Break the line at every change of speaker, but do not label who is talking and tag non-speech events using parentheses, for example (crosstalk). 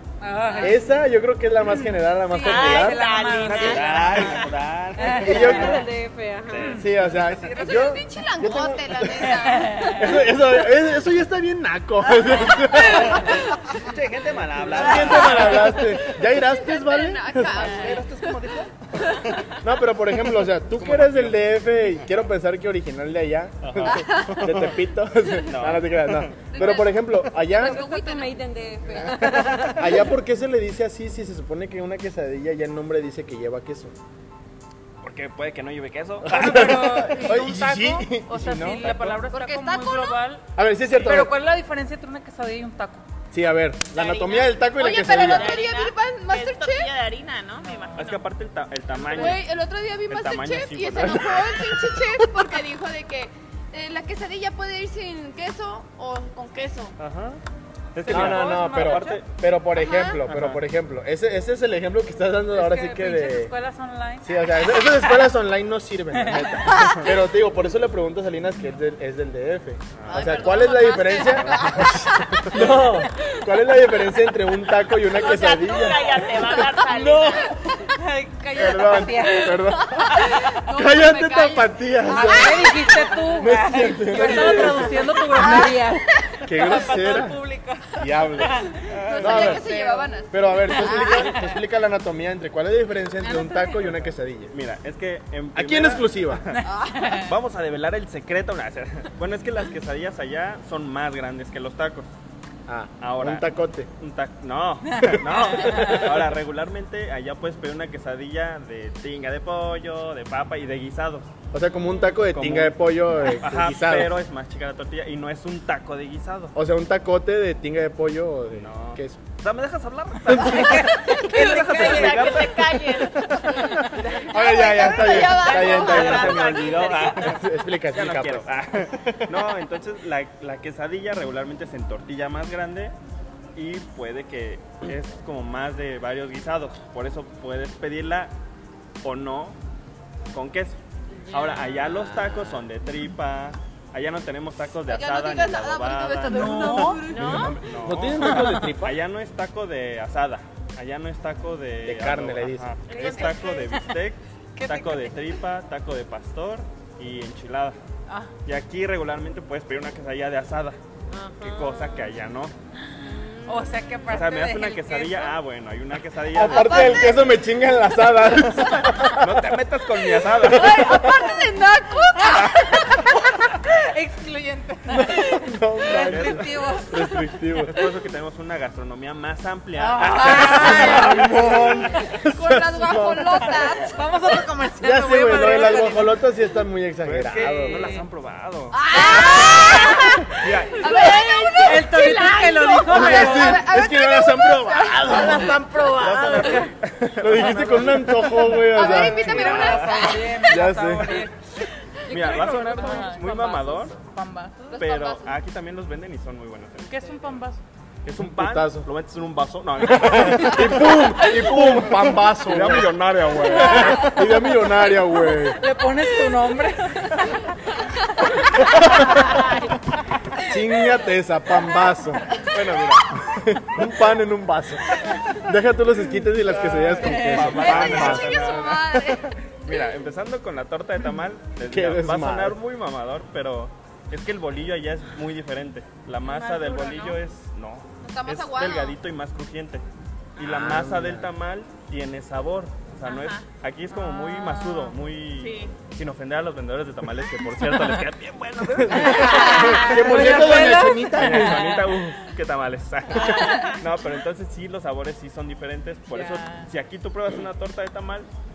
Ah,
Ay.
Esa yo creo que es la más general, la más
Ah. Sí.
popular.
Ay, la
Ah.
Natural, natural.
(laughs) Y yo
Por
creo-
el DF, ajá.
Sí, o sea,
Pero soy
yo-
un pinche langote, la neta.
eso, eso, eso ya está bien naco.
Che, gente mal
Bien
habla.
te malhablaste. ¿Ya iraste, vale?
Naca.
Ah. No, pero por ejemplo, o sea, tú que eres del DF y quiero pensar que original de allá, de Tepito. (laughs) No, no, te creas, no. Pero por ejemplo, allá,
Pues we made in DF.
(laughs) allá, ¿por qué se le dice así si se supone que una quesadilla ya el nombre dice que lleva queso?
Porque puede que no lleve
(laughs)
queso.
Pero, ¿y
Oye,
un
¿y
taco?
si- y
o sea,
si no?
si la palabra está
Porque
como
taco,
muy
¿no?
global.
A ver, sí es cierto. a
Pero
ver.
¿cuál es la diferencia entre una quesadilla y un taco?
Sí, a ver, la anatomía del taco y la
Oye, pero el
quesadilla.
otro día vi Pan-
Es tortilla
Masterchef.
de harina, ¿no? Me imagino.
Es que aparte el, ta- el tamaño.
Güey, el otro día vi
El tamaño
Masterchef
sí,
y se
bueno.
enojó
(laughs)
el pinche chef porque dijo de que eh, la quesadilla puede ir sin queso o con queso.
Ajá. Es
No,
mira,
no, no, pero,
aparte-
pero por ejemplo, pero
Ajá.
por ejemplo, ese, ese es el ejemplo que estás dando ahora
Es
sí que
pinches
de...
escuelas online.
Sí, o sea, es- esas escuelas online no sirven, la neta. Pero te digo, por eso le pregunto a Salinas que es del, es del DF. o sea,
Ay, perdón,
¿cuál es la
mamá.
diferencia? no, ¿cuál es la diferencia entre un taco y una
O sea, tú
quesadilla?
cállate, va a dar salida.
Ay, cállate,
Perdón,
tía.
perdón.
No,
(laughs) Cállate,
me callo.
tapatías.
Ah, ¿Qué dijiste tú? güey? Yo estaba traduciendo tu grosería.
Qué
Todo el
grosera.
público.
Diablo.
No
No, a
sabía
ver.
que se llevaban así.
Pero a ver, tú explica, tú explica la anatomía entre cuál es la diferencia entre un taco y una quesadilla.
Mira, es que. En
Aquí en
primera-
exclusiva.
Vamos a develar el secreto. No, o sea, Bueno, es (laughs) que las quesadillas allá son más grandes que los tacos.
(laughs) Ah,
Ahora.
un tacote.
Un taco. No, (laughs) no. Ahora, regularmente allá puedes pedir una quesadilla de tinga de pollo, de papa y de guisados.
O sea, como un taco de
Como
tinga
un-
de pollo eh,
Ajá,
guisado.
pero es más chica la tortilla y no es un taco de guisado.
O sea, un tacote de tinga de pollo o de
No.
queso.
O sea, ¿me dejas (laughs) hablar? ¿Qué me dejas
Cállate,
explicar?
que te calles.
A ver, ya, ya, está bien. Está bien, está bien.
Ya
está
se me
Abrazo.
olvidó. Ah.
bien. Explica,
Ya no
explica.
quiero.
pues.
Ah. (laughs) No, entonces la, la quesadilla regularmente es en tortilla más grande y puede que es como más de varios guisados. Por eso puedes pedirla o no con queso. Ahora, allá los tacos son de tripa. Allá no tenemos tacos de
Ya no
asada
digas
ni de
nada porque ves
adobada.
tan
No.
Ah.
¿No?
No.
¿No tienen tacos de tripa?
Allá no es taco de asada. Allá no es taco de.
De carne,
adobo,
le dicen.
ajá. Es taco de
(laughs)
bistec,
¿Qué te
taco de tripa, taco de pastor y enchilada.
Ah.
Y aquí regularmente puedes pedir una quesadilla de asada. Qué cosa que allá no. O
O sea que aparte
sea, me das
de
una
el
quesadilla.
queso-
Ah, bueno, hay una quesadilla. de-
Aparte del queso me chingan las (laughs) hadas.
No (laughs) te metas con mi asada.
Ay, aparte de naco,
excluyente,
No, mames.
restrictivo.
Restrictivo.
Es por eso que tenemos una gastronomía más amplia. Ah,
con las guajolotas.
Vamos a otro comercial.
Ya
me
sé,
voy
güey,
a
lo de
poner
las
una-
guajolotas sí están muy
Pero Pues es
exageradas.
que no
güey.
las han probado.
Ah. A ver, una
El torito que lo dijo,
A
pero-
ver, a ver, a
Es
ver,
que no las han probado.
No las han probado.
Lo dijiste con un antojo, güey.
a
O
ver,
sea,
invítame a
Las
una.
saboreé, las
Ya sé.
saboreé. Yo
Mira,
quiero
va a
probar
sonar
unas
muy- muy
pambazos.
mamador.
Pambazos.
Los
Pero
pambazos.
aquí también los venden y son muy buenos. ¿eh?
¿Qué es un pambazo?
Es un pan,
putazo.
lo metes en un vaso. No, (laughs)
y pum, y pum, pambazo.
Idea
güey. millonaria, güey. Idea millonaria, güey.
Le pones
(laughs)
tu nombre.
Chingate esa, pambazo.
bueno, mira.
Un pan en un vaso. Deja tú los esquites y las quesadillas con queso.
Eso ya
Pambazos.
chingue su madre.
Mira, empezando con la torta de tamal, les
Qué
digo, va a
desmadre.
sonar muy mamador, pero es que el bolillo allá es muy diferente. La masa
Más
del
duro,
bolillo
¿no?
es no,
Está más
es
aguado.
delgadito y más crujiente. Y
Ah,
la masa del tamal tiene sabor, o sea, no es aquí es como muy
Ah,
masudo, muy sin ofender a los vendedores de tamales que por cierto les quedan bien buenos. ¿eh?
(laughs) Que por cierto, doña Chenita.
(laughs)
Doña Juanita, uf, qué tamales. (laughs) no, pero entonces sí los sabores sí son diferentes, por eso
Ya.
si aquí tú pruebas una torta de tamal,